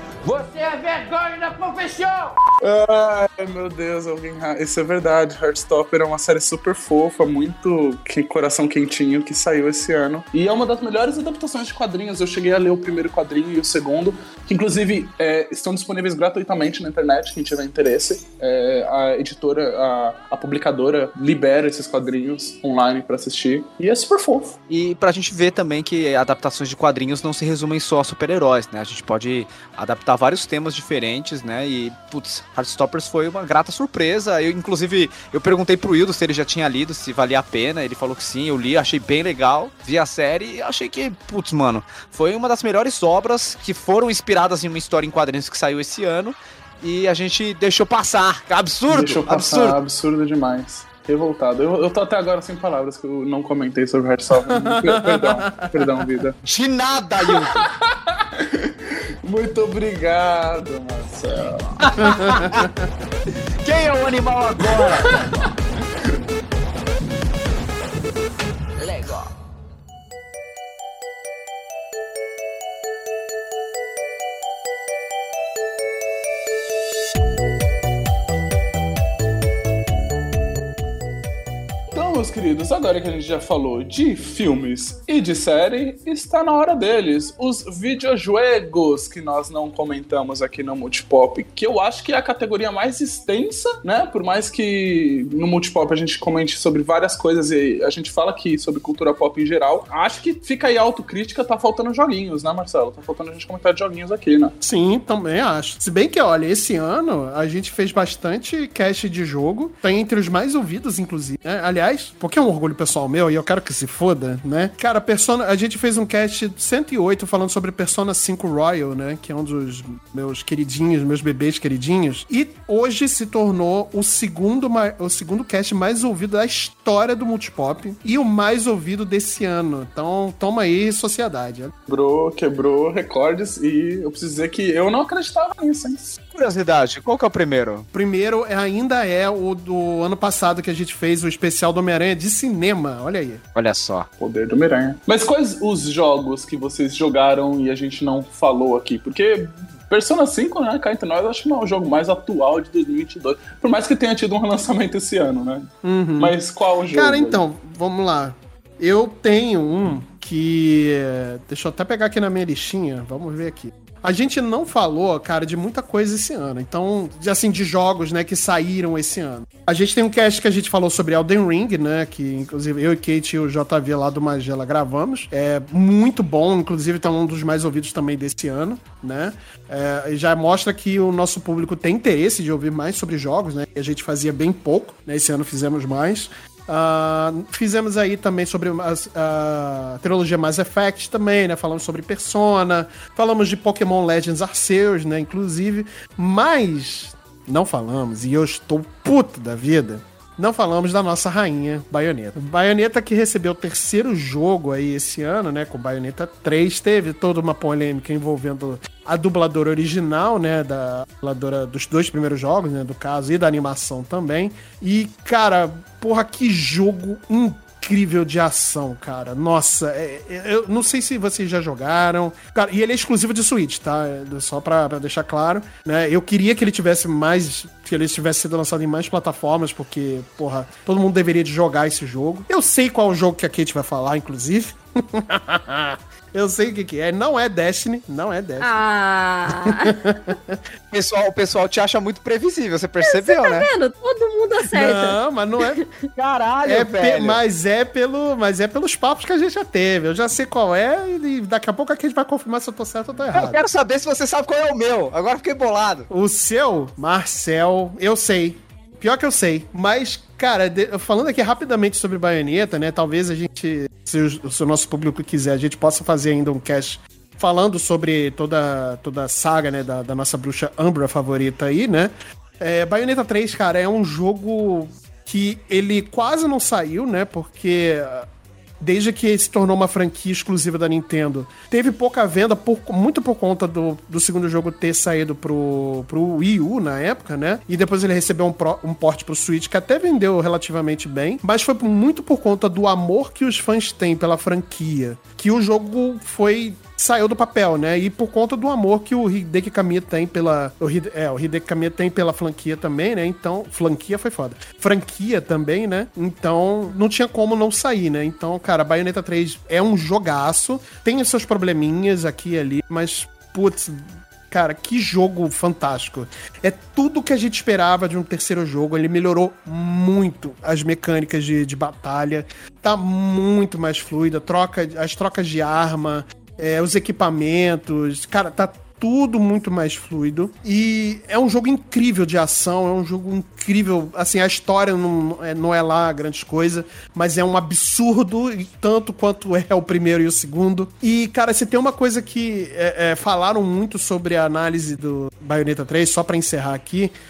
Você é vergonha da profissão! Ai, meu Deus, alguém. Isso é verdade. Heartstopper é uma série super fofa, muito que coração quentinho que saiu esse ano. E é uma das melhores adaptações de quadrinhos. Eu cheguei a ler o primeiro quadrinho e o segundo, que inclusive é, estão disponíveis gratuitamente na internet, quem tiver interesse. É, a editora, a, a, publicadora libera esses quadrinhos online para assistir. E é super fofo. E pra gente ver também que adaptações de quadrinhos não se resumem só a super-heróis, né? A gente pode adaptar vários temas diferentes, né? E, putz, Heartstoppers foi uma grata surpresa. Eu, inclusive, eu perguntei pro Wildo se ele já tinha lido, se valia a pena. Ele falou que sim, eu li, achei bem legal. Vi a série e achei que, putz, mano, foi uma das melhores obras que foram inspiradas em uma história em quadrinhos que saiu esse ano. E a gente deixou passar. Absurdo! Deixou passar, absurdo, absurdo demais revoltado. Eu, eu tô até agora sem palavras que eu não comentei sobre Heartstopper. perdão, perdão, vida. De nada, Yuki! Muito obrigado, Marcelo. Quem é o animal agora? Meus queridos, agora que a gente já falou de filmes e de série, está na hora deles. Os videojuegos que nós não comentamos aqui no Multipop, que eu acho que é a categoria mais extensa, né? Por mais que no Multipop a gente comente sobre várias coisas e a gente fala aqui sobre cultura pop em geral, acho que fica aí a autocrítica, tá faltando joguinhos, né, Marcelo? Tá faltando a gente comentar de joguinhos aqui, né? Sim, também acho. Se bem que, olha, esse ano a gente fez bastante cast de jogo, tá entre os mais ouvidos, inclusive. Né? Aliás, porque é um orgulho pessoal meu e eu quero que se foda, né? Cara, Persona, a gente fez um cast 108 falando sobre Persona 5 Royal, né? Que é um dos meus queridinhos, meus bebês queridinhos. E hoje se tornou o segundo, o segundo cast mais ouvido da história do Multipop e o mais ouvido desse ano. Então, toma aí, sociedade. Quebrou, quebrou recordes e eu preciso dizer que eu não acreditava nisso, hein? Curiosidade, qual que é o primeiro? Primeiro é, ainda é o do ano passado que a gente fez, o especial do Homem-Aranha de cinema. Olha aí. Olha só. Poder do Homem-Aranha. Mas quais os jogos que vocês jogaram e a gente não falou aqui? Porque Persona 5, né, cá entre nós, acho que não é o jogo mais atual de 2022. Por mais que tenha tido um relançamento esse ano, né? Uhum. Mas qual o jogo? Cara, então, vamos lá. Eu tenho um que. Deixa eu até pegar aqui na minha listinha, vamos ver aqui. A gente não falou, cara, de muita coisa esse ano. Então, assim, de jogos, né, que saíram esse ano. A gente tem um cast que a gente falou sobre Elden Ring, né, que inclusive eu e Kate e o JV lá do Magela gravamos. É muito bom, inclusive tá um dos mais ouvidos também desse ano, né. É, já mostra que o nosso público tem interesse de ouvir mais sobre jogos, né. A gente fazia bem pouco, né, esse ano fizemos mais. Uh, fizemos aí também sobre a trilogia Mass Effect também, né? Falamos sobre Persona, falamos de Pokémon Legends Arceus, né? Inclusive, mas não falamos, e eu estou puto da vida, não falamos da nossa rainha Bayonetta. Bayonetta que recebeu o terceiro jogo aí esse ano, né, com Bayonetta 3, teve toda uma polêmica envolvendo a dubladora original, né, da dubladora dos dois primeiros jogos, né, do caso, e da animação também. E, cara, porra, que jogo incrível incrível de ação, cara. Nossa, é, é, eu não sei se vocês já jogaram. Cara, e ele é exclusivo de Switch, tá? É, só pra, pra, deixar claro. Né? Eu queria que ele tivesse mais. Que ele tivesse sido lançado em mais plataformas, porque, porra, todo mundo deveria de jogar esse jogo. Eu sei qual é o jogo que a Kate vai falar, inclusive. Eu sei o que, que é. Não é Destiny. Não é Destiny. Ah. pessoal, o pessoal te acha muito previsível, você percebeu, você tá né? vendo? Todo mundo acerta. Não, mas não é. Caralho, é velho. Mas é pelo, mas é pelos papos que a gente já teve. Eu já sei qual é e daqui a pouco a gente vai confirmar se eu tô certo ou tô errado. Eu quero saber se você sabe qual é o meu. Agora fiquei bolado. O seu, Marcel, eu sei. Pior que eu sei. Mas, cara, de, falando aqui rapidamente sobre baioneta, né? Talvez a gente, se o, se o nosso público quiser, a gente possa fazer ainda um cast falando sobre toda, toda a saga, né? Da, da nossa bruxa Umbra favorita aí, né? É, Bayonetta 3, cara, é um jogo que ele quase não saiu, né? Porque desde que se tornou uma franquia exclusiva da Nintendo. Teve pouca venda, por, muito por conta do, do segundo jogo ter saído pro, pro Wii U na época, né? E depois ele recebeu um, pro, um porte pro Switch que até vendeu relativamente bem, mas foi muito por conta do amor que os fãs têm pela franquia que o jogo foi saiu do papel, né? E por conta do amor que o Hideki Kamiya tem pela. O, Hide, é, o Hideki Kamiya tem pela franquia também, né? Então. Franquia foi foda. Franquia também, né? Então, não tinha como não sair, né? Então, cara, Bayonetta 3 é um jogaço. Tem os seus probleminhas aqui e ali, mas, putz. Cara, que jogo fantástico. É tudo que a gente esperava de um terceiro jogo. Ele melhorou muito as mecânicas de, de batalha. Tá muito mais fluida. Troca, as trocas de arma, é, os equipamentos. Cara, tá tudo muito mais fluido. E é um jogo incrível de ação, é um jogo incrível. Assim, a história não é, não é lá grandes coisa, mas é um absurdo, tanto quanto é o primeiro e o segundo. E, cara, se tem uma coisa que é, é, falaram muito sobre a análise do Bayonetta 3, só para encerrar aqui,